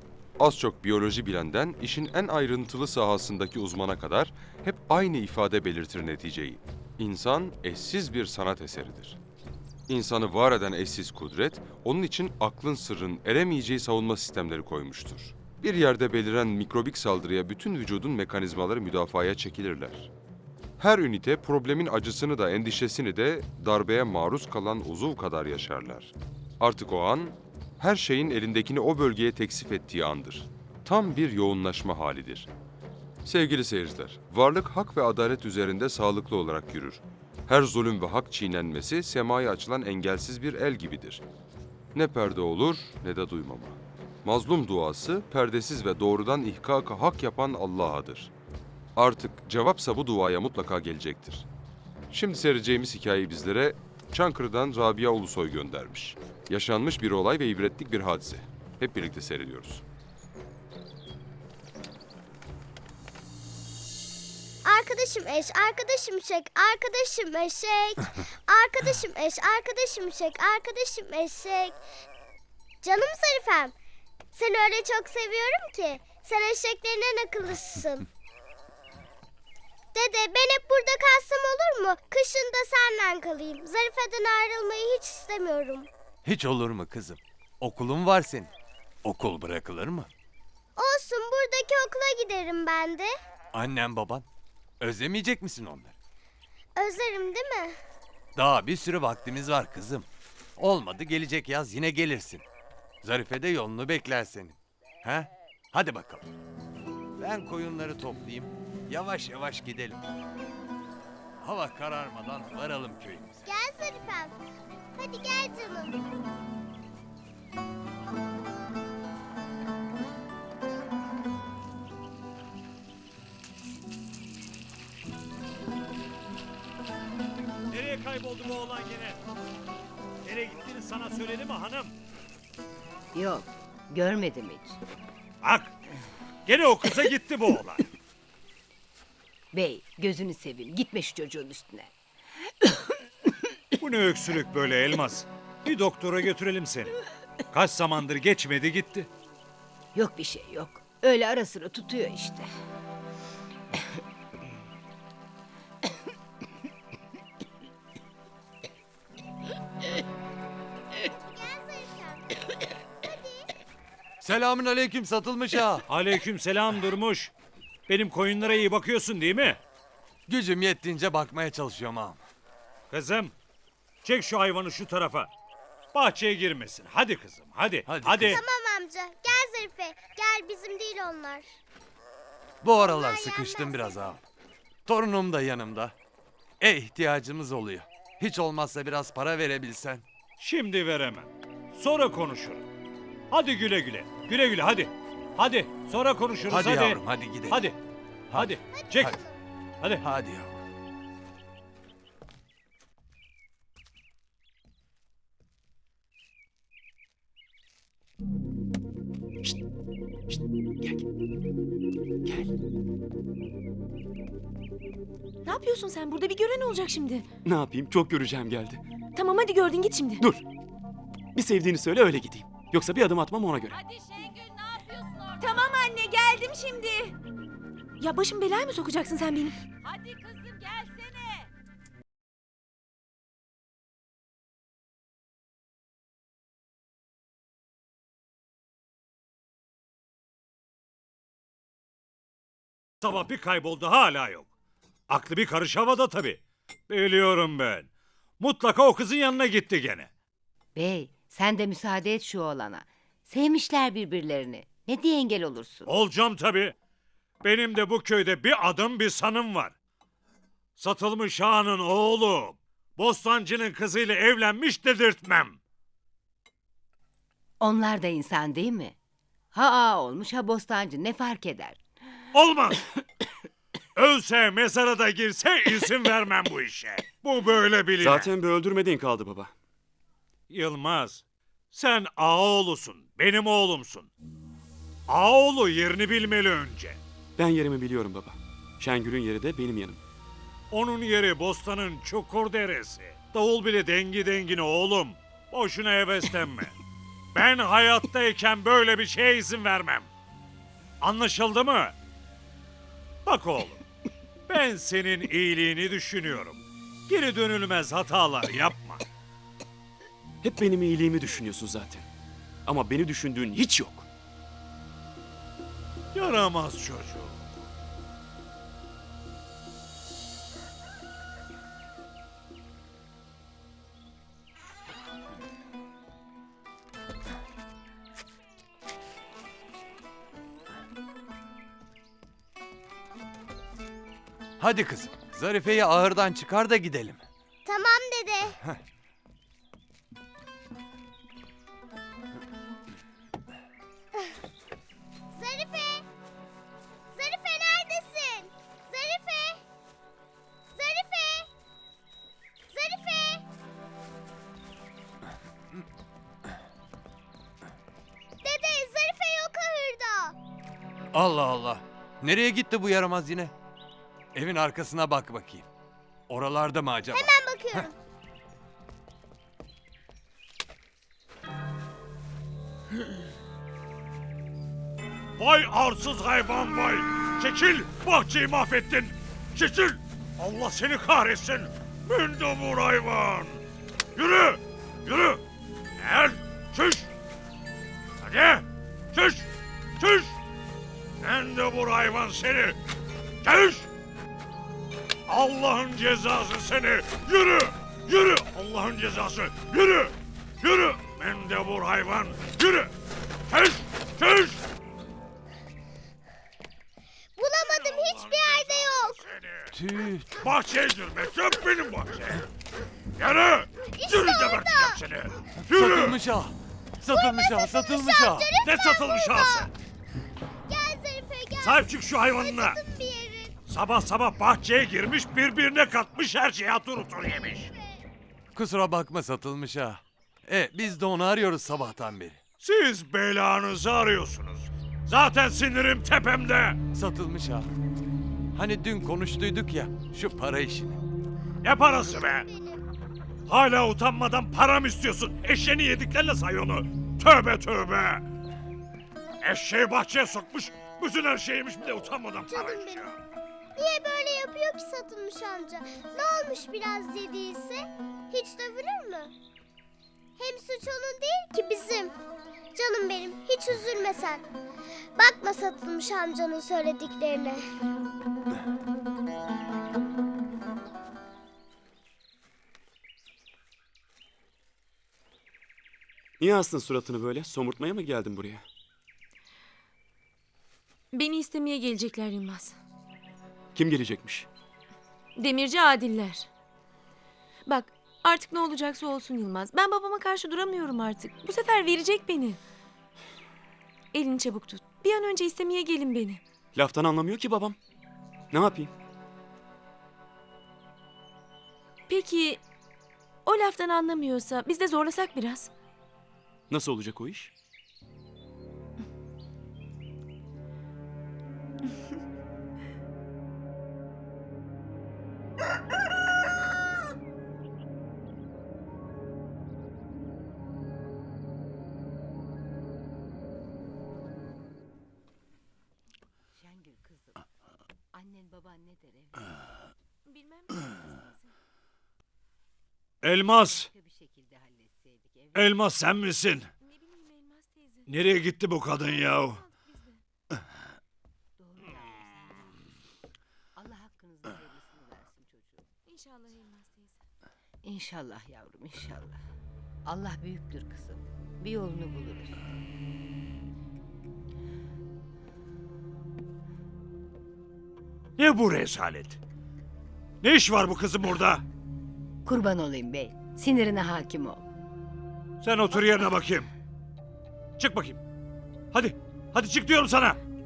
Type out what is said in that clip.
Az çok biyoloji bilenden işin en ayrıntılı sahasındaki uzmana kadar hep aynı ifade belirtir neticeyi. İnsan eşsiz bir sanat eseridir. İnsanı var eden eşsiz kudret, onun için aklın sırrın eremeyeceği savunma sistemleri koymuştur. Bir yerde beliren mikrobik saldırıya bütün vücudun mekanizmaları müdafaya çekilirler. Her ünite problemin acısını da endişesini de darbeye maruz kalan uzuv kadar yaşarlar. Artık o an her şeyin elindekini o bölgeye teksif ettiği andır. Tam bir yoğunlaşma halidir. Sevgili seyirciler, varlık hak ve adalet üzerinde sağlıklı olarak yürür. Her zulüm ve hak çiğnenmesi semaya açılan engelsiz bir el gibidir. Ne perde olur ne de duymama. Mazlum duası perdesiz ve doğrudan ihkaka hak yapan Allah'adır. Artık cevapsa bu duaya mutlaka gelecektir. Şimdi seyredeceğimiz hikayeyi bizlere Çankırı'dan Rabia Ulusoy göndermiş. Yaşanmış bir olay ve ibretlik bir hadise. Hep birlikte seyrediyoruz. Arkadaşım eş, arkadaşım şek, arkadaşım eşek. Arkadaşım eş, arkadaşım şek, arkadaşım eşek. Canım Zarifem, seni öyle çok seviyorum ki. Sen eşeklerin en akıllısısın. Dede ben hep burada kalsam olur mu? Kışın da senden kalayım. Zarife'den ayrılmayı hiç istemiyorum. Hiç olur mu kızım? Okulun var senin. Okul bırakılır mı? Olsun buradaki okula giderim ben de. Annen baban. Özlemeyecek misin onları? Özlerim değil mi? Daha bir sürü vaktimiz var kızım. Olmadı gelecek yaz yine gelirsin. Zarife de yolunu bekler senin. He? Hadi bakalım. Ben koyunları toplayayım. Yavaş yavaş gidelim. Hava kararmadan varalım köyümüze. Gel Zarifem. Hadi gel canım. Nereye kayboldu bu oğlan gene? Nereye gittiğini sana söyledi mi hanım? Yok, görmedim hiç. Bak, gene o kıza gitti bu oğlan. Bey, gözünü seveyim, gitme şu çocuğun üstüne. Bu ne öksürük böyle Elmas? Bir doktora götürelim seni. Kaç zamandır geçmedi gitti. Yok bir şey yok. Öyle ara sıra tutuyor işte. Selamün aleyküm satılmış ha. Aleyküm selam Durmuş. Benim koyunlara iyi bakıyorsun değil mi? Gücüm yettiğince bakmaya çalışıyorum ağam. Kızım, çek şu hayvanı şu tarafa. Bahçeye girmesin. Hadi kızım, hadi. Hadi Hadi. kızım. Tamam amca. Gel Zarife. Gel bizim değil onlar. Bu aralar sıkıştım yenmez. biraz ağam. Torunum da yanımda. E ihtiyacımız oluyor. Hiç olmazsa biraz para verebilsen. Şimdi veremem. Sonra konuşurum. Hadi güle güle. Güle güle hadi. Hadi sonra konuşuruz Hadi, hadi. yavrum hadi gidelim. Hadi. Hadi. Çek. Hadi. Hadi. Hadi yavrum. Ne yapıyorsun sen? Burada bir gören olacak şimdi. Ne yapayım? Çok göreceğim geldi. Tamam hadi gördün git şimdi. Dur. Bir sevdiğini söyle öyle gideyim. Yoksa bir adım atmam ona göre. Tamam anne geldim şimdi. Ya başım belaya mı sokacaksın sen benim? Hadi kızım gelsene. Sabah bir kayboldu hala yok. Aklı bir karış havada tabii. Biliyorum ben. Mutlaka o kızın yanına gitti gene. Bey, sen de müsaade et şu oğlana. Sevmişler birbirlerini. Ne diye engel olursun? Olacağım tabii. Benim de bu köyde bir adım bir sanım var. Satılmış ağanın oğlu. Bostancının kızıyla evlenmiş dedirtmem. Onlar da insan değil mi? Ha ağa olmuş ha bostancı ne fark eder? Olmaz. Ölse mezara da girse izin vermem bu işe. Bu böyle bilinir. Zaten bir öldürmediğin kaldı baba. Yılmaz, sen ağaoğlusun, benim oğlumsun. Ağaoğlu yerini bilmeli önce. Ben yerimi biliyorum baba. Şengül'ün yeri de benim yanım. Onun yeri bostanın çukur deresi. Davul bile dengi dengine oğlum. Boşuna heveslenme. ben hayattayken böyle bir şeye izin vermem. Anlaşıldı mı? Bak oğlum. Ben senin iyiliğini düşünüyorum. Geri dönülmez hatalar yapma. Hep benim iyiliğimi düşünüyorsun zaten. Ama beni düşündüğün hiç yok. Yaramaz çocuğum. Hadi kızım. Zarife'yi ahırdan çıkar da gidelim. Tamam dede. Nereye gitti bu yaramaz yine? Evin arkasına bak bakayım. Oralarda mı acaba? Ben bakıyorum. Vay arsız hayvan vay. Çekil bahçeyi mahvettin. Çekil. Allah seni kahretsin. Mendebur hayvan. Yürü. Yürü. Gel. Çüş. Hadi. Çüş. Çüş. Mendebur hayvan seni. Çüş. Allah'ın cezası seni. Yürü. Yürü. Allah'ın cezası. Yürü. Yürü. Mendebur hayvan. Yürü. Çüş. Çüş. Bulamadım hiçbir yerde yok. Tüh. Bahçeye girme. Çöp benim bahçe. Yürü. İşte Yürü orada. geberteceğim seni. Yürü. Satılmış ha. Satılmış ha. Satılmış ha. Ne satılmış ağası? Sahip çık şu hayvanına. Bir. Sabah sabah bahçeye girmiş birbirine katmış her şeyi atur utur yemiş. Kusura bakma satılmış ha. E biz de onu arıyoruz sabahtan beri. Siz belanızı arıyorsunuz. Zaten sinirim tepemde. Satılmış ha. Hani dün konuştuyduk ya şu para işini. Ne parası be? Hala utanmadan param istiyorsun. Eşeğini yediklerle say onu. Tövbe tövbe. Eşeği bahçeye sokmuş. Bütün her şeymiş bir de utanmadan para Canım istiyor. Niye böyle yapıyor ki satılmış amca? Ne olmuş biraz yediyse? Hiç dövülür mü? Hem suç onun değil ki bizim. Canım benim hiç üzülme sen. Bakma satılmış amcanın söylediklerine. Niye astın suratını böyle? Somurtmaya mı geldin buraya? Beni istemeye gelecekler Yılmaz. Kim gelecekmiş? Demirci Adiller. Bak artık ne olacaksa olsun Yılmaz. Ben babama karşı duramıyorum artık. Bu sefer verecek beni. Elini çabuk tut. Bir an önce istemeye gelin beni. Laftan anlamıyor ki babam. Ne yapayım? Peki o laftan anlamıyorsa biz de zorlasak biraz. Nasıl olacak o iş? Şengül kızım. Annen baban ne der evde? Bilmem. Elmas. Başka bir şekilde halletseydik. Elmas sen misin? ne bileyim Elmas teyze. Nereye gitti bu kadın yahu? Doğru yavrum sen. Allah hakkınızın hayırlısını versin çocuğum. İnşallah Elmas teyze. İnşallah yavrum inşallah. Allah büyüktür kızım. Bir yolunu buluruz. Ne bu rezalet? Ne iş var bu kızın burada? Kurban olayım bey. Sinirine hakim ol. Sen otur yerine bakayım. Çık bakayım. Hadi. Hadi çık diyorum sana.